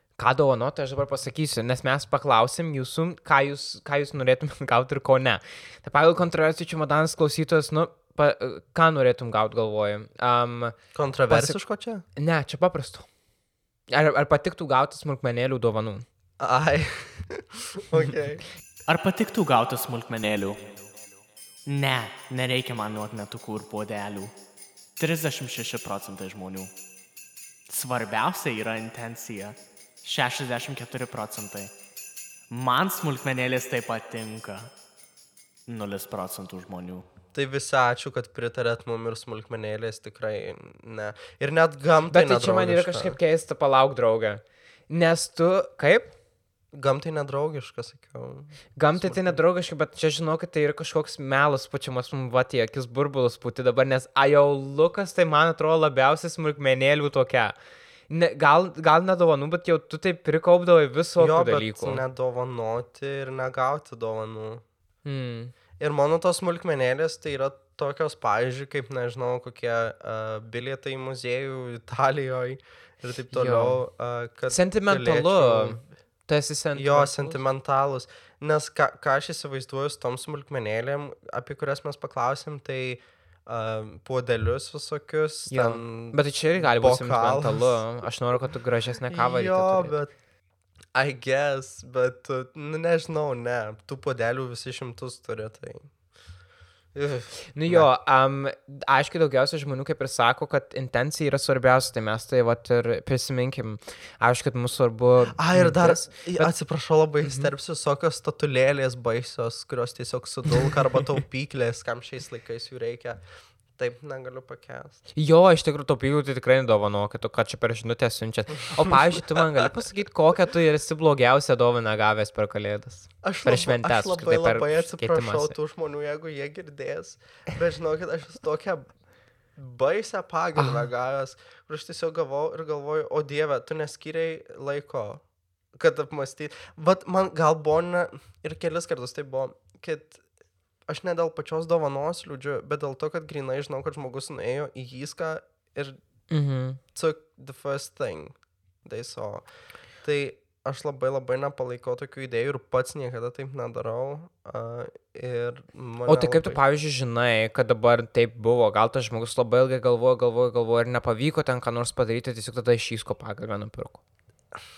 ką dovanoti, aš dabar pasakysiu, nes mes paklausim jūsų, ką jūs, ką jūs norėtumėt gauti ir ko ne. Tai pagal kontroversijų čia madanas klausytojas, nu, pa, ką norėtum gauti galvoju. Um, Kontroversiško čia? ne, čia paprastu. Ar, ar patiktų gauti smulkmenėlių dovanų? Ai. ok. Ar patiktų gauti smulkmenėlių? Ne, nereikia man nuotmetukų ir podelių. 36 procentai žmonių. Svarbiausia yra intencija. 64 procentai. Man smulkmenėlis tai patinka. 0 procentų žmonių. Tai visi ačiū, kad pritarėt mum ir smulkmenėlės tikrai ne. Ir net gamtai. Bet tai čia man yra kažkaip keista, palauk, draugė. Nes tu, kaip? Gamtai nedraugiška, sakiau. Gamtai tai nedraugiškai, bet čia žinau, kad tai yra kažkoks melas pučiamas mums va tie akis burbulus puti dabar, nes a jau Lukas tai man atrodo labiausiai smulkmenėlių tokia. Ne, gal, gal nedovanų, bet jau tu taip prikaupdavai visokių Jo, bet dalykų. nedovanoti ir negauti dovanų. Hmm. Ir mano tos smulkmenėlės tai yra tokios, pavyzdžiui, kaip, nežinau, kokie uh, bilietai į muziejų Italijoje ir taip toliau. Uh, kad Sentimentalu. galėčiau- Tu esi sentimentalus. Jo, sentimentalus. Nes ką, ką aš įsivaizduoju su tom smulkmenėlėm, apie kurias mes paklausėm, tai uh, puodelius visokius. Jo. Ten, Bet tai čia irgi gali būti sentimentalu. Aš noriu, kad tu gražesnę kavą Jo, ryte turi. bet I guess, bet, nu, nežinau, ne, tų podelių visi šimtus turi, tai. Nu jo, um, aiškiai daugiausia žmonių kaip ir sako, kad intencija yra svarbiausia, tai mes tai vat ir prisiminkim. Aišku, kad mums svarbu. A, ir dar, mintis, bet... atsiprašau, labai sterpsiu, tokios statulėlės baisios, kurios tiesiog sudulka arba taupyklės, kam šiais laikais jų reikia. Taip negaliu pakęsti. Jo, iš tikrųjų, taupyklų tai tikrai nedovanokit, o ką čia per žinutę siunčiat. O pavyzdžiui, tu man gali pasakyti, kokią tu esi blogiausią dovaną gavęs per kalėdas. Aš, Per šventes, aš labai, per labai atsiprašau tų žmonių, jeigu jie girdės. Bet žinokit, aš esu tokia baisę pagalbę gavęs, kur aš tiesiog gavau ir galvoju, o dieve, tu neskiriai laiko, kad apmastyti. Bet man gal buvo ne, ir kelis kartus tai buvo, kad aš ne dėl pačios dovanos liūdžiu, bet dėl to, kad grinai žinau, kad žmogus nuėjo į įską ir Mhm. took the first thing they saw. Tai aš labai labai nepalaikau tokių idėjų ir pats niekada taip nedarau. Uh, O tai kaip tu, pavyzdžiui, žinai, kad dabar taip buvo, gal tas žmogus labai ilgai galvojo, galvojo, galvojo ir nepavyko ten ką nors padaryti, tiesiog tada iš įsko pagalbę nupirko.